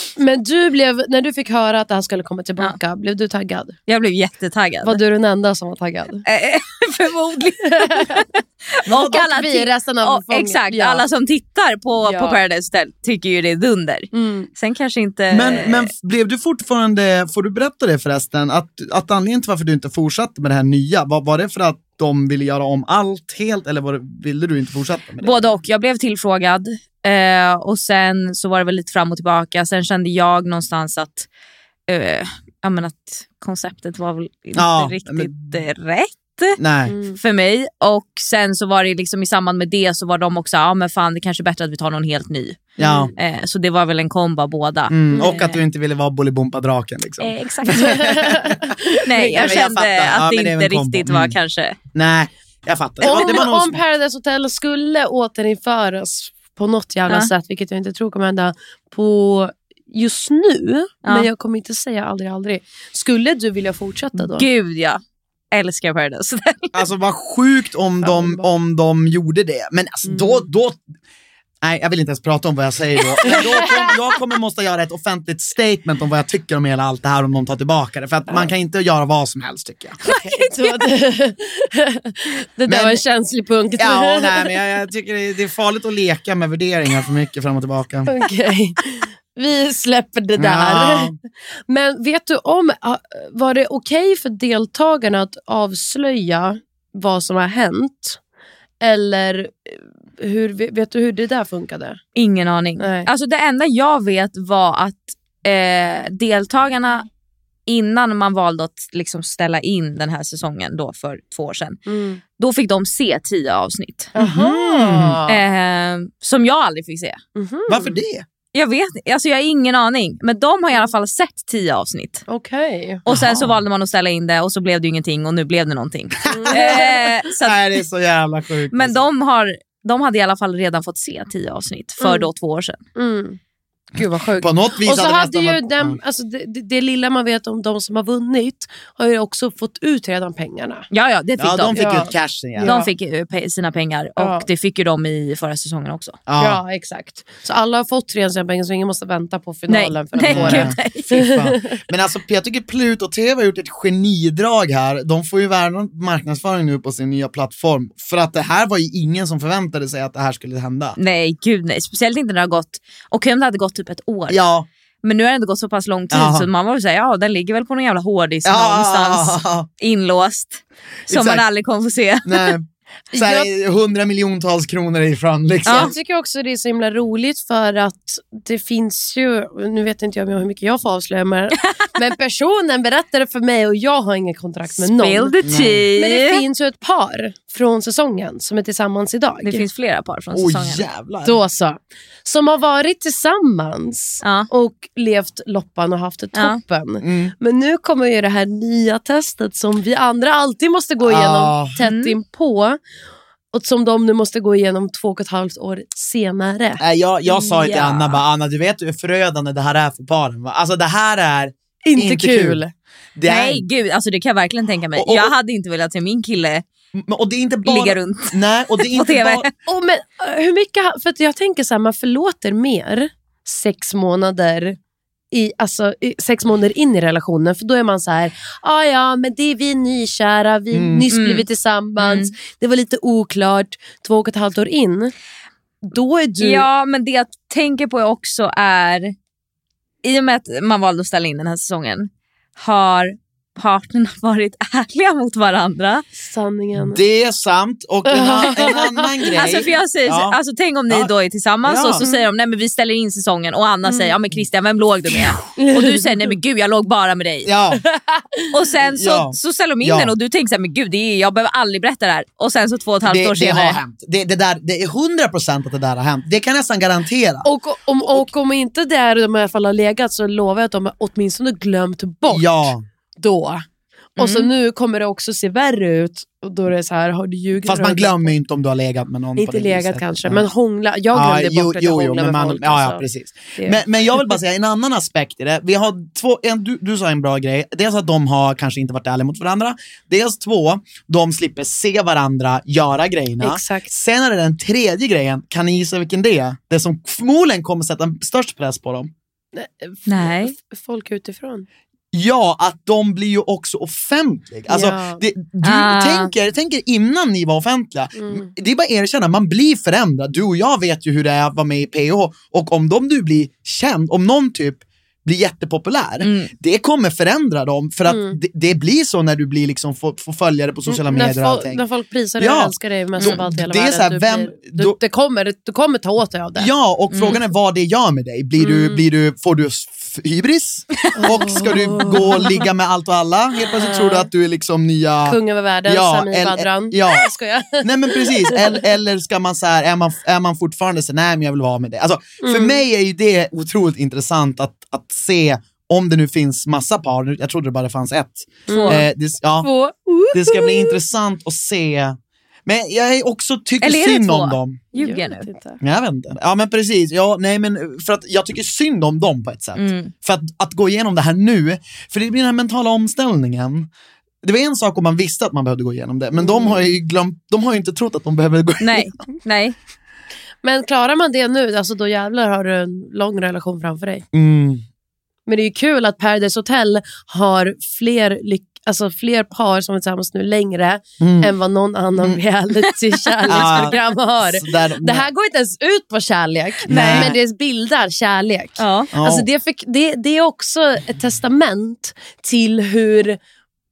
Men du blev, när du fick höra att det här skulle komma tillbaka, blev du taggad? Jag blev jättetaggad. Var du den enda som var taggad? Eh, Förmodligen. Och vi, ti- resten av Ja, befolkningen. Exakt, Ja. alla som tittar på, Ja. på Paradise Hotel tycker ju det är dunder. Mm. Sen kanske inte... Men, men f- blev du fortfarande, får du berätta det förresten, att, att anledningen till varför du inte fortsatte med det här nya, var, var det för att de ville göra om allt helt eller var det, ville du inte fortsätta med det? Både och. Jag blev tillfrågad eh, och sen så var det väl lite fram och tillbaka. Sen kände jag någonstans att, eh, ja, men att konceptet var väl inte Ja, riktigt men- eh, rätt Nej. Mm. för mig. Och sen så var det liksom i samband med det så var de också, ja men fan det kanske är bättre att vi tar någon helt ny. Ja. Eh, så det var väl en kombo av båda. Mm, och att du inte ville vara Bolibompa-draken. Liksom. Eh, exakt. Nej, men jag jag kände fattar. Ja, att men det det är inte en kombo. riktigt var Mm. kanske... Nej, jag fattar. Det var, det var Om, någon om som- Paradise Hotel skulle återinföras på något jävla Ja. sätt, vilket jag inte tror kommer hända på just nu, Ja. men jag kommer inte säga aldrig aldrig. Skulle du vilja fortsätta då? Gud ja. Älskar Paradise Hotel. Alltså vad sjukt om de, om de gjorde det. Men alltså, då, då... Nej, jag vill inte ens prata om vad jag säger då. Men då kom, jag kommer måste göra ett offentligt statement om vad jag tycker om hela allt det här om de tar tillbaka det. För att man kan inte göra vad som helst tycker jag. Så att- det där Men- var en känslig punkt. Ja, nej, men jag, jag tycker det, det är farligt att leka med värderingar för mycket fram och tillbaka. Okej. Vi släpper det där. Ja. Men vet du om, ha- var det okej för deltagarna att avslöja vad som har hänt? Eller eh, hur, vet du hur det där funkade? Ingen aning. Nej. Alltså det enda jag vet var att eh, deltagarna innan man valde att liksom ställa in den här säsongen då för två år sedan, Mm. då fick de se tio avsnitt. Jaha. Eh, som jag aldrig fick se. Mhm. Varför det? Jag vet alltså jag har ingen aning. Men de har i alla fall sett tio avsnitt. Okej. Och sen så Jaha. valde man att ställa in det och så blev det ju ingenting och nu blev det någonting. Mm. eh, så att, Nej, det är så jävla sjukt. men alltså. de, har, de hade i alla fall redan fått se tio avsnitt för Mm. då två år sedan. Mm. Gud vad sjukt. På något vis Och så det hade nästan ju varit- den, alltså det, det, det lilla man vet om de som har vunnit har ju också fått ut redan pengarna. Ja, ja, det fick Ja, de fick Ja. ut cashen. Ja. De fick ju pe- sina pengar och Ja. det fick ju de i förra säsongen också. Ja, Ja. exakt. Så alla har fått redan sina pengar så ingen måste vänta på finalen för att nej, få gud, det. nej. Fy fan. Men alltså, jag tycker Pluto TV har gjort ett genidrag här. De får ju världens marknadsföring nu på sin nya plattform. För att det här var ju ingen som förväntade sig att det här skulle hända. nej, gud nej. Speciellt inte när det har gått, okej om det hade gått typ ett år. Ja, Men nu har det ändå gått så pass lång tid Ja. så man var väl såhär, ja den ligger väl på någon jävla hårddisk någonstans. ja. Inlåst. Som Exakt. man aldrig kommer få se. Nej. Så här, hundra miljontals kronor ifrån liksom. Jag tycker också det är så himla roligt för att det finns ju, nu vet inte jag hur mycket jag får avslöja men, men personen berättade för mig och jag har inget kontrakt med Spill någon. the tea. Men det finns ju ett par från säsongen som är tillsammans idag. Det finns flera par från Åh säsongen. jävlar. Då så. Som har varit tillsammans Ja. och levt loppan och haft det Ja. toppen. Mm. Men nu kommer ju det här nya testet som vi andra alltid måste gå igenom Ah. tätt Mm. inpå. Och som de nu måste gå igenom två och ett halvt år senare. Nej, jag, jag sa ju till Ja. Anna, bara, Anna du vet hur förödande det här är för paren. Va? Alltså det här är... Inte, Inte kul. kul. Det är Nej gud, alltså det kan jag verkligen tänka mig. Och- och- jag hade inte velat se min kille Men- Och det är inte bara... ligga runt. Nej, och det är på inte TV. bara... Och men, eh, hur mycket, ha- för att jag tänker så här, man förlåter mer sex månader i, alltså, i, sex månader in i relationen, för då är man så här, ah, ja men det är vi nykära, vi Mm. nyss Mm. blivit tillsammans, det var lite oklart, två och ett halvt år in. Då är du... Ja, men det jag tänker på också är, i och med att man valde att ställa in den här säsongen, har partnerna varit ärliga mot varandra? Sanningen. Det är sant. Och en, an- en annan grej... Alltså, för jag säger, så- Ja. alltså, tänk om ni Ja. då är tillsammans Ja. Mm. och så säger de nej men vi ställer in säsongen och Anna säger ja men Christian vem låg du med? Och du säger nej men gud jag låg bara med dig. Ja. Och sen så, Ja. så ställer de in Ja. den och du tänker så här, men gud det är, jag behöver aldrig berätta det här. Och sen så två och ett halvt det, år det senare. har hänt. Det, det, där, det är 100 procent att det där har hänt. Det kan jag nästan garantera. Och om, och om inte det är de i alla fall har legat så lovar jag att de har åtminstone glömt bort Ja, då. Och Mm. så nu kommer det också se värre ut. Och då är det så här, har du ljugit? Fast Har du- man glömmer ju inte om du har legat med någon. på Inte det legat viset. kanske, Ja. men hångla. Jag glömde Ja, bort att jo, jag jo, hånglar men med man- folk. Ja, ja, alltså. precis. Det- Men, men jag vill bara säga en annan aspekt i det. Vi har två, en, du, du sa en bra grej. Dels att de har kanske inte varit ärliga mot varandra. Dels två, de slipper se varandra göra grejerna. Exakt. Sen är det den tredje grejen. Kan ni gissa vilken det är? Det som förmodligen kommer sätta störst press på dem. Nej. F- Folk utifrån. Ja, att de blir ju också offentliga. Alltså, Ja. det, du Ah. tänker, tänker innan ni var offentliga. Mm. Det är bara att erkänna, man blir förändrad. Du och jag vet ju hur det är att vara med i PH. Och om de nu blir känd, om någon typ blir jättepopulär, Mm. det kommer förändra dem. För att Mm. det, det blir så när du blir liksom, får, får följare på sociala när, medier och fol- allting. när folk prisar dig Ja. och älskar dig mest Mm. av allt i hela Det är världen. så här, du, vem- blir, du, då- det kommer, du kommer ta åt dig av det. Ja, och frågan är vad det gör med dig. Blir du, Mm. blir du, får du f- hybris? Och ska du gå och ligga med allt och alla? Helt plötsligt tror du att du är liksom nya... Kung över världen, Ja, Samir el- Badran. ja. Jag skojar. Nej men precis, eller, eller ska man så här, är man, är man fortfarande så nej men jag vill vara med dig. Alltså, För Mm. mig är ju det otroligt intressant att, att se om det nu finns massa par, Nu- jag trodde det bara fanns ett. Två. Eh, det, ja, Två. det ska bli intressant att se. Men jag är också tycker Eller är det synd två? om dem. Ljuger Jag jag vet nu? inte. Jag vet inte. Ja men precis, ja, nej, men för att jag tycker synd om dem på ett sätt. Mm. För att, att gå igenom det här nu, för det blir den här mentala omställningen. Det var en sak om man visste att man behövde gå igenom det, men de Mm. har ju glömt, de har ju inte trott att de behöver gå Nej, nej. Men klarar man det nu, alltså då jävlar har du en lång relation framför dig. Mm. Men det är ju kul att Paradise Hotel har fler, lyck- alltså fler par som är tillsammans nu längre Mm. än vad någon annan reality-kärleksprogram har. Så där- Det här går inte ens ut på kärlek, Nej. men det bildar kärlek. Ja. Ja. Alltså det, fick, det, det är också ett testament till hur,